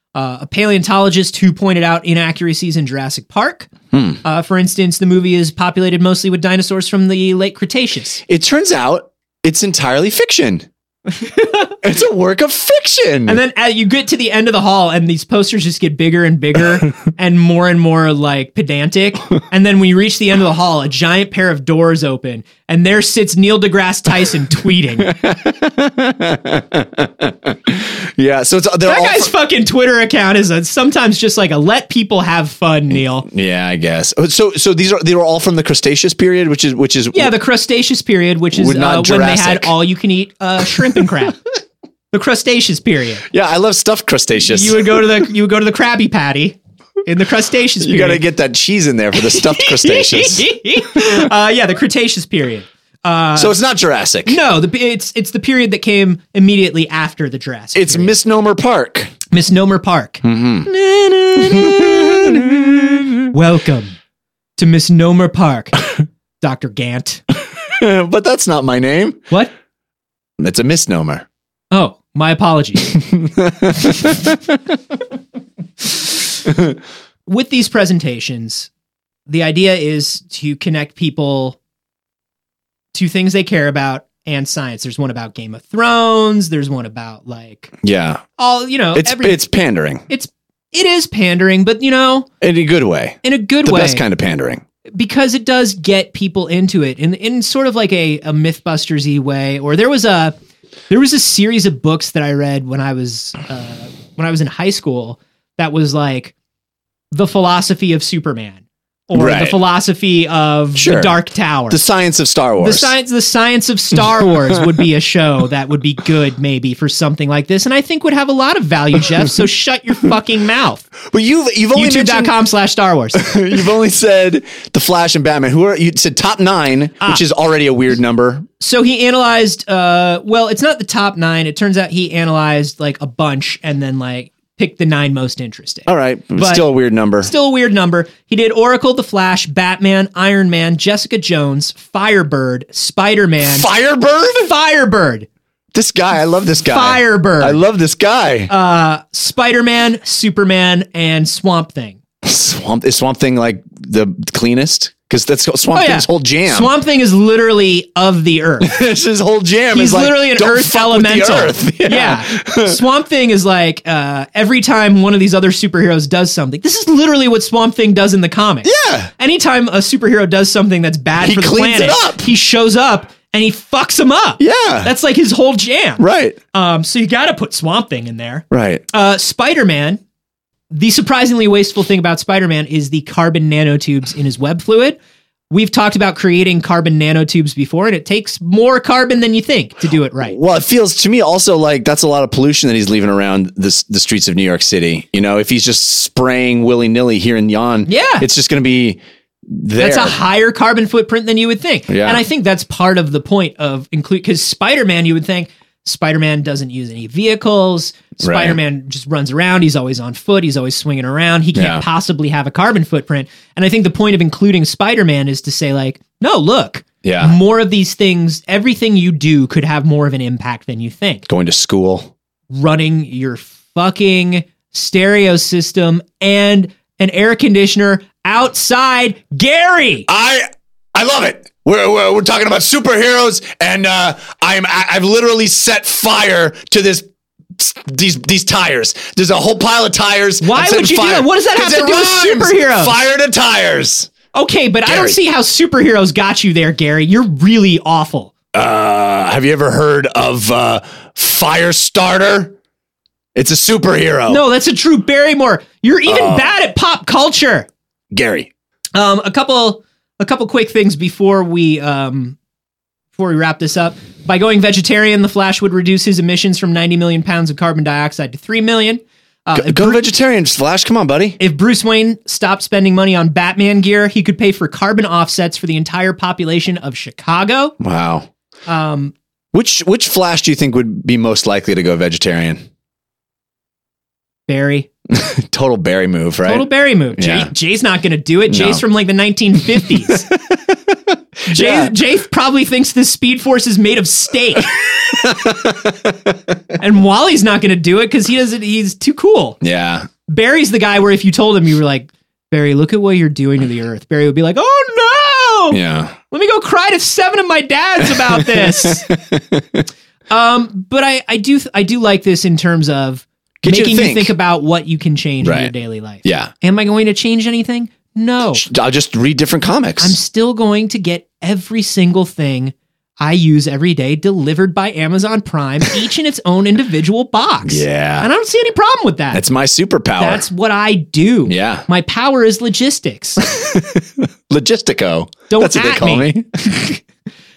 uh, a paleontologist who pointed out inaccuracies in Jurassic Park. Hmm. Uh, for instance, the movie is populated mostly with dinosaurs from the late Cretaceous. It turns out it's entirely fiction. it's a work of fiction. And then uh, you get to the end of the hall, and these posters just get bigger and bigger and more and more like pedantic. And then when you reach the end of the hall, a giant pair of doors open, and there sits Neil deGrasse Tyson tweeting. That yeah. So it's they're all guy's fr- fucking Twitter account is a, sometimes just like a let people have fun, Neil. yeah, I guess. Oh, So so these are they were all from the Cretaceous period, which is which is Yeah, the Crustaceous period, which is Would not uh, when they had Jurassic. all you can eat uh, shrimp and crab. the Crustaceous period. Yeah, I love stuffed crustaceous. You would go to the you would go to the Krabby Patty in the Crustaceous You period. got to get that cheese in there for the stuffed crustaceous. uh, yeah, the Cretaceous period. so it's not Jurassic. Uh, No, the it's it's the period that came immediately after the Jurassic. It's Hmm. Misnomer Park. Misnomer Park. Welcome to Misnomer Park, Doctor Gant. but that's not my name. What? It's a misnomer. Oh, my apologies. With these presentations, the idea is to connect people to things they care about and science. There's one about Game of Thrones. There's one about like Yeah. all you know. It's every, it's pandering it's it is pandering, but you know, in a good way. in a good The way, best kind of pandering. because it does get people into it in in sort of like a a MythBusters y way. Or there was a there was a series of books that I read when I was uh, when I was in high school that was like the philosophy of Superman or the Right. philosophy of the Sure. Dark Tower. The science of Star the Wars. science, the science of Star Wars would be a show that would be good, maybe for something like this, and I think would have a lot of value, Jeff. So shut your fucking mouth. But you've you've only mentioned, youtube.com slash star wars you've only said the Flash and Batman. Who are you said top nine, Ah. which is already a weird number. so he analyzed uh well it's not the top nine it turns out he analyzed like a bunch and then like picked the nine most interesting All right, still a weird number. still a weird number he did oracle the flash batman iron man jessica jones firebird spider-man Firebird. firebird This guy, I love this guy. Firebird. I love this guy. uh spider-man superman and swamp thing Swamp is Swamp Thing like the cleanest because that's Swamp Oh, yeah. Thing's whole jam. Swamp Thing is literally of the earth. That's his whole jam. He's is like, literally an "Don't earth fuck with the elemental. earth." Yeah. Swamp Thing is like uh, every time one of these other superheroes does something. This is literally what Swamp Thing does in the comics. Yeah. Anytime a superhero does something that's bad He for the cleans planet, it up. he shows up and he fucks him up. Yeah. That's like his whole jam. Right. Um, so you got to put Swamp Thing in there. Right. Uh, Spider Man. The surprisingly wasteful thing about Spider Man is the carbon nanotubes in his web fluid. We've talked about creating carbon nanotubes before, and it takes more carbon than you think to do it right. Well, it feels to me also like that's a lot of pollution that he's leaving around this, the streets of New York City. You know, if he's just spraying willy nilly here and yon, Yeah. it's just going to be there. That's a higher carbon footprint than you would think. Yeah. And I think that's part of the point of include because Spider Man, you would think Spider Man doesn't use any vehicles. Right. Spider Man just runs around. He's always on foot. He's always swinging around. He can't Yeah. possibly have a carbon footprint. And I think the point of including Spider Man is to say, like, no, look, Yeah. more of these things, everything you do could have more of an impact than you think. Going to school. Running your fucking stereo system and an air conditioner outside, Gary. I I love it. We're, we're, we're talking about superheroes, and uh, I'm I, I've literally set fire to this these these tires. There's a whole pile of tires. Why I'm setting would you do that? What does that 'Cause have to it do with rhymes. superheroes? Fire to tires. Okay, but I Gary. don't see how superheroes got you there, Gary. You're really awful. Uh, have you ever heard of uh, Firestarter? It's a superhero. No, that's a true Barrymore. You're even Oh. bad at pop culture. Gary. Um, a couple, a couple quick things before we, um, before we wrap this up. By going vegetarian, the Flash would reduce his emissions from 90 million pounds of carbon dioxide to 3 million. Uh, if, Go vegetarian, Flash. Come on, buddy. if Bruce Wayne stopped spending money on Batman gear, he could pay for carbon offsets for the entire population of Chicago. Wow. Um, Which which Flash do you think would be most likely to go vegetarian? Barry, Total Barry move, right? Total Barry move. Jay, Yeah. Jay's not going to do it. Jay's No. from like the 1950s. Jay, Yeah. Jay probably thinks this Speed Force is made of steak. and Wally's not going to do it because he doesn't. He's too cool. yeah. Barry's the guy where if you told him, you were like, Barry, look at what you're doing to the Earth. Barry would be like, Oh no! Yeah. Let me go cry to seven of my dads about this. um, but I, I do I do like this in terms of Get you to making you think. think about what you can change in your Right. daily life. Yeah. Am I going to change anything? No. I'll just read different comics. I'm still going to get every single thing I use every day delivered by Amazon Prime, each in its own individual box. Yeah. And I don't see any problem with that. That's my superpower. That's what I do. Yeah. My power is logistics. Logistico. Don't That's what they at call me. me.